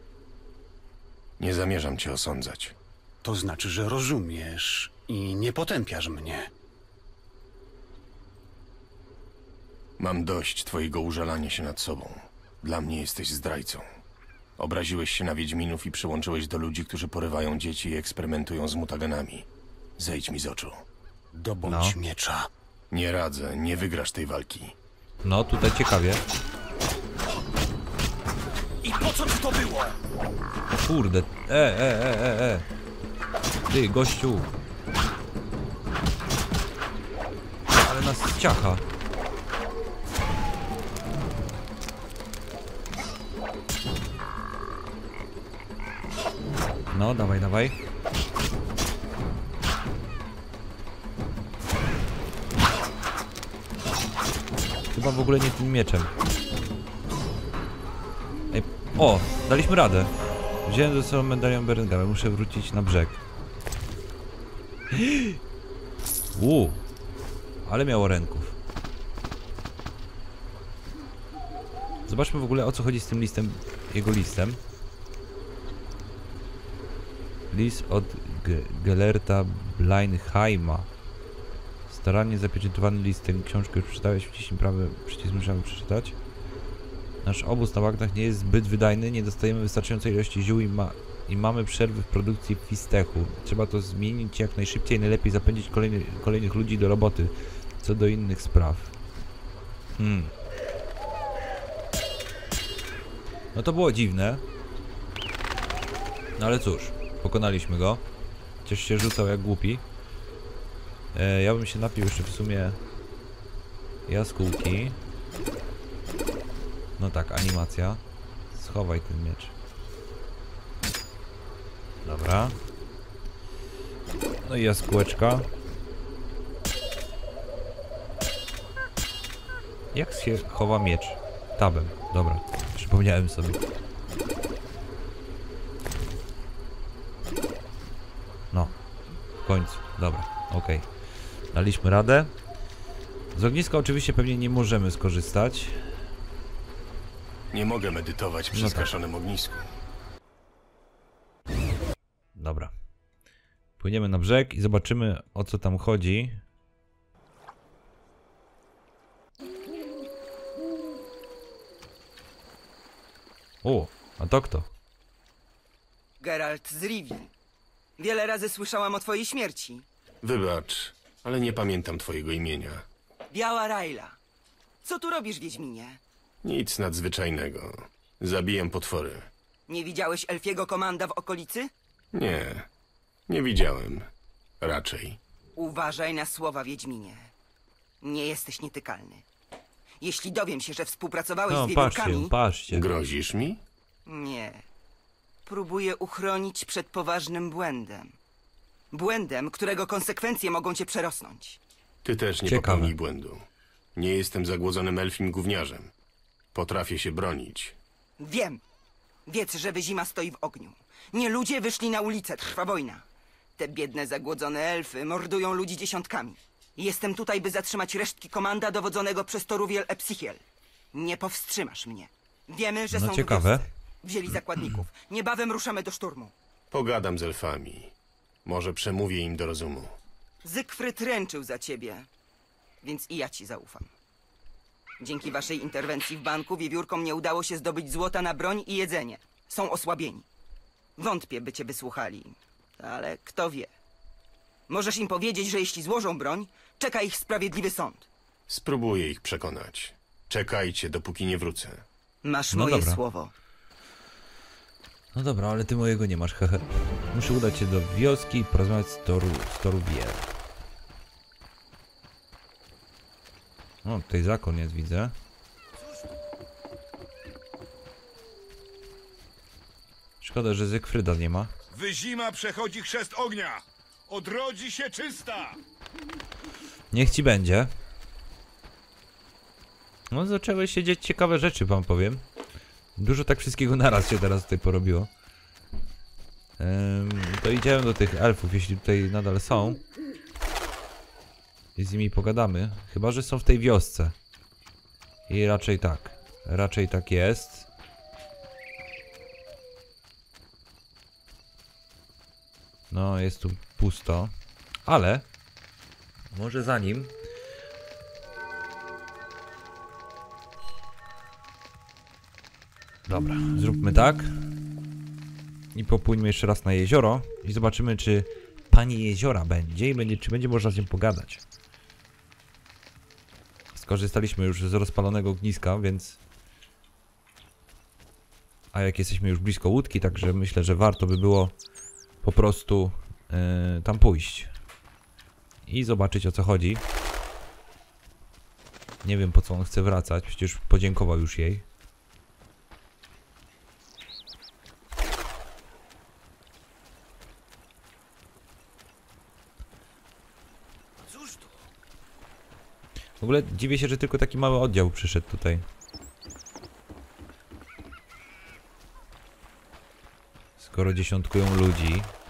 Nie zamierzam cię osądzać. To znaczy, że rozumiesz i nie potępiasz mnie. Mam dość twojego użalania się nad sobą. Dla mnie jesteś zdrajcą. Obraziłeś się na Wiedźminów i przyłączyłeś do ludzi, którzy porywają dzieci i eksperymentują z mutagenami. Zejdź mi z oczu. Dobądź No. miecza. Nie radzę, nie wygrasz tej walki. No, tutaj ciekawie. Po co ci to było? Kurde. E, e, e, e, e. Ty, gościu. Ale nas ciacha. No, dawaj, dawaj. Chyba w ogóle nie tym mieczem. O, daliśmy radę. Wziąłem ze sobą medalion Berengara, muszę wrócić na brzeg. Uuu, ale miało ręków. Zobaczmy w ogóle o co chodzi z tym listem, jego listem. List od G Gelerta Bleinheima. Starannie zapieczętowany list. Tę książkę już przeczytałeś, wciśnij prawy przycisk aby przeczytać. Nasz obóz na bagnach nie jest zbyt wydajny, nie dostajemy wystarczającej ilości ziół i, ma i mamy przerwy w produkcji fistechu. Trzeba to zmienić jak najszybciej, najlepiej zapędzić kolejny, kolejnych ludzi do roboty. Co do innych spraw. Hmm. No to było dziwne. No ale cóż, pokonaliśmy go. Chociaż się rzucał jak głupi. E, ja bym się napił jeszcze w sumie jaskółki. No tak, animacja. Schowaj ten miecz. Dobra. No i jaskółeczka. Jak się chowa miecz? Tabem. Dobra, przypomniałem sobie. No, w końcu. Dobra, okej. Daliśmy radę. Z ogniska oczywiście pewnie nie możemy skorzystać. Nie mogę medytować przy No tak. skaszonym ognisku. Dobra. Płyniemy na brzeg i zobaczymy o co tam chodzi. O, a to kto? Geralt z Rivii. Wiele razy słyszałam o twojej śmierci. Wybacz, ale nie pamiętam twojego imienia. Biała Raila. Co tu robisz, Wiedźminie? Nic nadzwyczajnego. Zabijam potwory. Nie widziałeś elfiego komanda w okolicy? Nie, nie widziałem. Raczej. Uważaj na słowa, Wiedźminie. Nie jesteś nietykalny. Jeśli dowiem się, że współpracowałeś No, z wiewiórkami... patrzcie, patrzcie. Grozisz mi? Nie. Próbuję uchronić przed poważnym błędem. Błędem, którego konsekwencje mogą cię przerosnąć. Ty też nie Ciekawe. popełnij błędu. Nie jestem zagłodzonym elfim gówniarzem. Potrafię się bronić. Wiem. Wiedz, że wyzima stoi w ogniu. Nie ludzie wyszli na ulicę, trwa wojna. Te biedne, zagłodzone elfy mordują ludzi dziesiątkami. Jestem tutaj, by zatrzymać resztki komanda dowodzonego przez Toruwiel Epsichiel. Nie powstrzymasz mnie. Wiemy, że No są ciekawe. wiosce. Wzięli zakładników. Niebawem ruszamy do szturmu. Pogadam z elfami. Może przemówię im do rozumu. Zygfryd ręczył za ciebie, więc i ja ci zaufam. Dzięki waszej interwencji w banku wiewiórkom nie udało się zdobyć złota na broń i jedzenie. Są osłabieni. Wątpię, by cię wysłuchali, ale kto wie. Możesz im powiedzieć, że jeśli złożą broń, czeka ich sprawiedliwy sąd. Spróbuję ich przekonać. Czekajcie, dopóki nie wrócę. Masz No moje dobra. słowo. No dobra, ale ty mojego nie masz, hehe. Muszę udać się do wioski i porozmawiać z Toru, z Toruwiel. O, tutaj zakon jest, widzę. Szkoda, że Zygfryda nie ma. Wyzima przechodzi chrzest ognia! Odrodzi się czysta! Niech ci będzie. No, zaczęły się dziać ciekawe rzeczy, wam powiem. Dużo tak wszystkiego naraz się teraz tutaj porobiło. To idziemy do tych elfów, jeśli tutaj nadal są. I z nimi pogadamy. Chyba, że są w tej wiosce. I raczej tak. Raczej tak jest. No, jest tu pusto. Ale może zanim. Dobra, zróbmy tak. I popłyńmy jeszcze raz na jezioro i zobaczymy, czy pani jeziora będzie i będzie, czy będzie można z nią pogadać. Skorzystaliśmy już z rozpalonego ogniska, więc. A jak jesteśmy już blisko łódki, także myślę, że warto by było po prostu yy, tam pójść i zobaczyć o co chodzi. Nie wiem po co on chce wracać, przecież podziękował już jej. W ogóle dziwię się, że tylko taki mały oddział przyszedł tutaj. Skoro dziesiątkują ludzi,